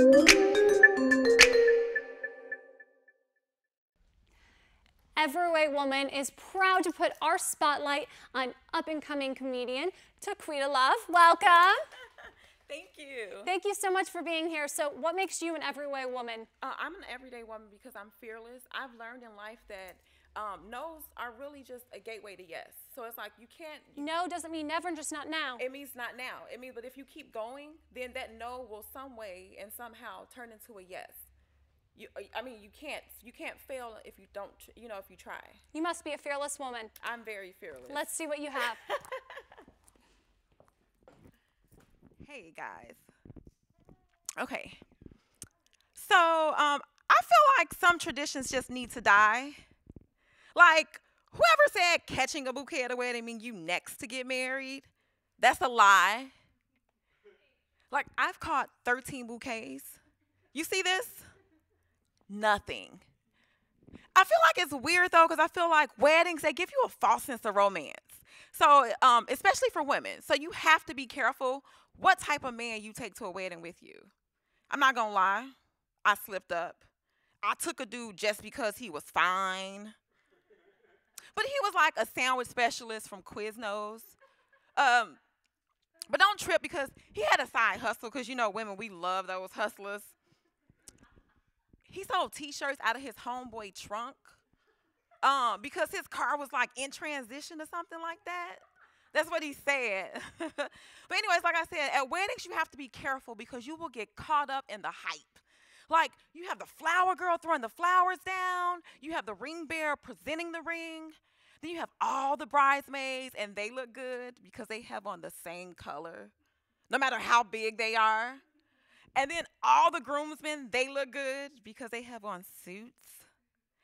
Woman is proud to put our spotlight on up-and-coming comedian Taquita Love. Welcome. Thank you. Thank you so much for being here. So what makes you an everyday woman? Uh, I'm an everyday woman because I'm fearless. I've learned in life that um, no's are really just a gateway to yes. So it's like you can't. No doesn't mean never and just not now. It means not now. It means, but if you keep going, then that no will some way and somehow turn into a yes. You, uh, I mean, you can't you can't fail if you don't. You know, if you try. You must be a fearless woman. I'm very fearless. Let's see what you have. hey guys. Okay. So um, I feel like some traditions just need to die. Like whoever said catching a bouquet at a wedding mean you next to get married, that's a lie. Like I've caught 13 bouquets. You see this? Nothing. I feel like it's weird though, because I feel like weddings they give you a false sense of romance. So, um, especially for women, so you have to be careful what type of man you take to a wedding with you. I'm not gonna lie, I slipped up. I took a dude just because he was fine. But he was like a sandwich specialist from Quiznos. Um, but don't trip because he had a side hustle because you know women we love those hustlers. He sold T-shirts out of his homeboy trunk, um, because his car was like in transition or something like that. That's what he said. but anyways, like I said, at weddings you have to be careful because you will get caught up in the hype. Like you have the flower girl throwing the flowers down, you have the ring bearer presenting the ring, then you have all the bridesmaids and they look good because they have on the same color, no matter how big they are. And then all the groomsmen, they look good because they have on suits.